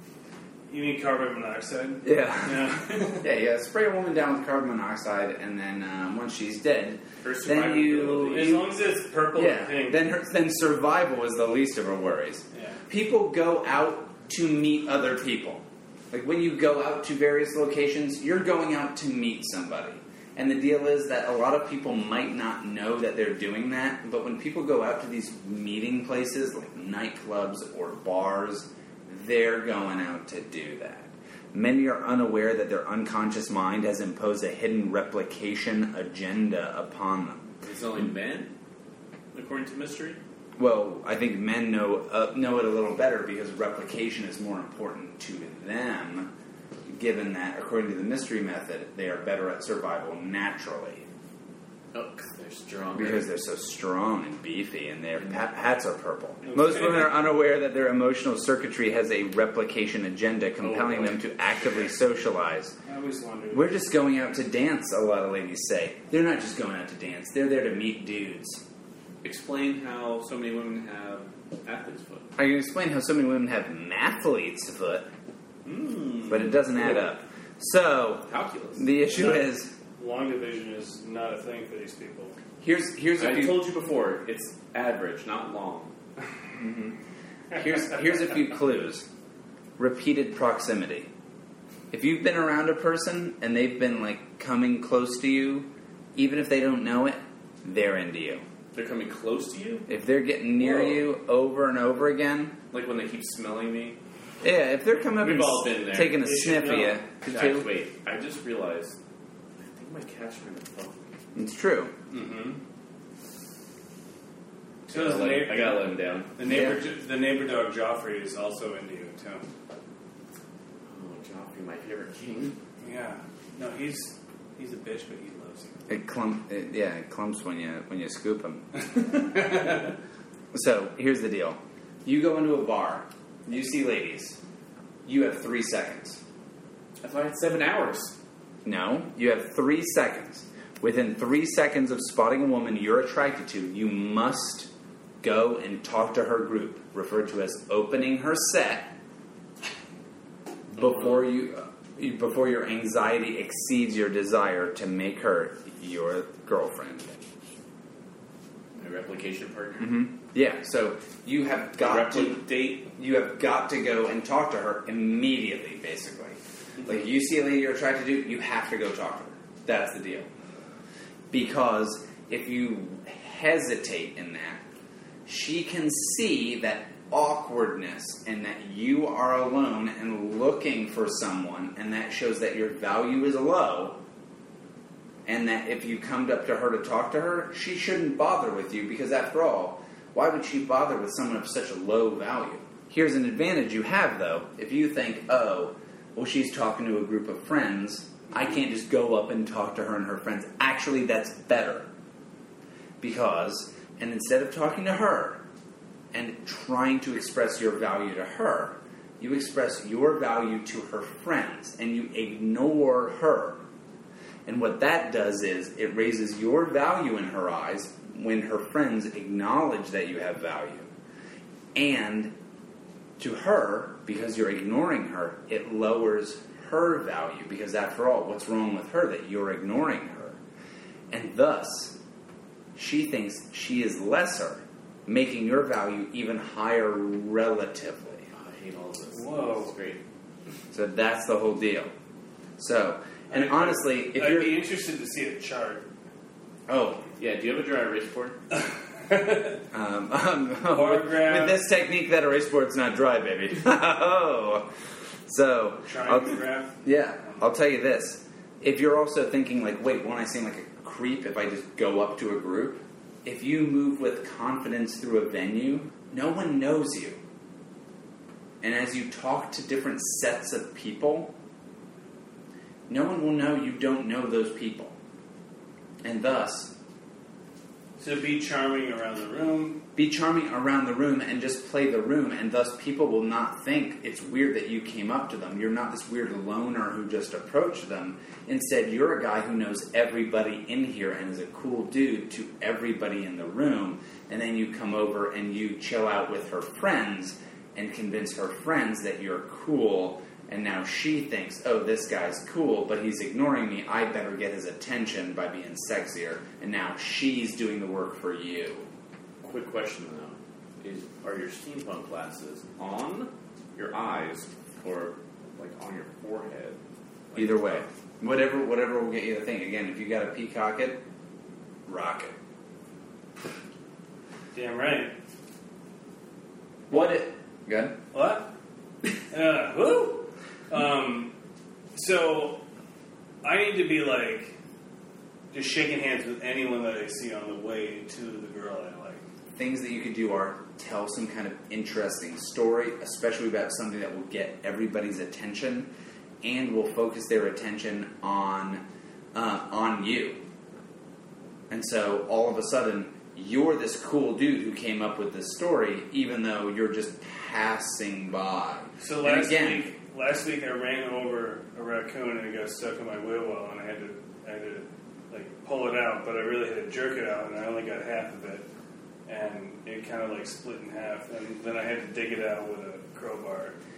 You mean carbon monoxide? yeah, Yeah. yeah, yeah. Spray a woman down with carbon monoxide, and then um, once she's dead, Her then you, survivability. as you- long as it's purple yeah, and pink. then her, then survival is the least of her worries. yeah. People go out to meet other people. Like when you go out to various locations, you're going out to meet somebody. And the deal is that a lot of people might not know that they're doing that, but when people go out to these meeting places like nightclubs or bars, they're going out to do that. Many are unaware that their unconscious mind has imposed a hidden replication agenda upon them. It's only men, according to mystery. Well, I think men know uh, know it a little better because replication is more important to them. Given that, according to the mystery method, they are better at survival naturally Oh, 'cause they're stronger. because they're so strong and beefy, and their ha- hats are purple. Okay. Most women are unaware that their emotional circuitry has a replication agenda, compelling them to actively socialize. I always wondered. We're just going out to dance. A lot of ladies say they're not just going out to dance; they're there to meet dudes. Explain how so many women have athlete's foot. I can explain how so many women have mathlete's foot, Hmm. but it doesn't add up. So Calculus. the issue Yeah. is Long division is not a thing for these people. here's here's a I few told you before, it's average, not long. here's here's a few clues. Repeated proximity. If you've been around a person and they've been like coming close to you, even if they don't know it, they're into you. They're coming close to you, If they're getting near Whoa. you over and over again, like when they keep smelling me. yeah. If they're coming up We've and all s- been there. taking a They sniff should at know. you, Actually, wait, I just realized. I think my cats are in the phone. it's true. Mm-hmm. So I is the, like- I neighbor, gotta let him down. the neighbor, the neighbor dog Joffrey is also into you too. Oh, Joffrey, my favorite king. Yeah. No, he's he's a bitch, but he loves you. It clump, it, yeah, it clumps when you when you scoop them. so here's the deal: you go into a bar, you see ladies, you have three seconds. I thought I had seven hours. No, you have three seconds. Within three seconds of spotting a woman you're attracted to, you must go and talk to her group, referred to as opening her set, before you uh, before your anxiety exceeds your desire to make her your girlfriend. my replication partner. hmm Yeah. So you have got to Repli- date. you have got to go and talk to her immediately. Basically, like you see a lady you're attracted to, you have to go talk to her. That's the deal. Because if you hesitate in that, she can see that awkwardness and that you are alone and looking for someone, and that shows that your value is low. And that if you come up to her to talk to her, she shouldn't bother with you because, after all, why would she bother with someone of such a low value? Here's an advantage you have, though. If you think, oh, well, she's talking to a group of friends, I can't just go up and talk to her and her friends. Actually, that's better because and instead of talking to her and trying to express your value to her you express your value to her friends and you ignore her and what that does is it raises your value in her eyes when her friends acknowledge that you have value and to her because you're ignoring her it lowers her value because after all what's wrong with her that you're ignoring her and thus she thinks she is lesser, making your value even higher relatively. Oh, I hate all of this. Whoa. This is great. So that's the whole deal. So, and I- honestly, if I'd you're be interested to see a chart. oh, Yeah, do you have a dry erase board? um, um, with, Paragraph. with this technique, that erase board's not dry, baby. oh, so I'll- Triangle graph. Yeah, I'll tell you this. If you're also thinking, like, wait, won't I seem like a creep if I just go up to a group? If you move with confidence through a venue, no one knows you. And as you talk to different sets of people, no one will know you don't know those people. And thus, So be charming around the room. be charming around the room and just play the room, and thus people will not think it's weird that you came up to them. You're not this weird loner who just approached them. Instead, you're a guy who knows everybody in here and is a cool dude to everybody in the room, and then you come over and you chill out with her friends and convince her friends that you're cool. And now she thinks, oh, this guy's cool, but he's ignoring me. I better get his attention by being sexier. And now she's doing the work for you. Quick question though: Is are your steampunk glasses on your eyes or like on your forehead? Like, Either way, whatever whatever will get you the thing. Again, if you got a peacock it, rock it. Damn right. What it? Good. What? Uh, who? Um, so I need to be like just shaking hands with anyone that I see on the way to the girl I like. Things that you could do are tell some kind of interesting story, especially about something that will get everybody's attention and will focus their attention on uh, on you. And so all of a sudden, you're this cool dude who came up with this story, even though you're just passing by. So And last again- week, last week I ran over a raccoon and it got stuck in my wheel well, and I had to, I had to like pull it out, but I really had to jerk it out, and I only got half of it, and it kind of like split in half, and then I had to dig it out with a crowbar.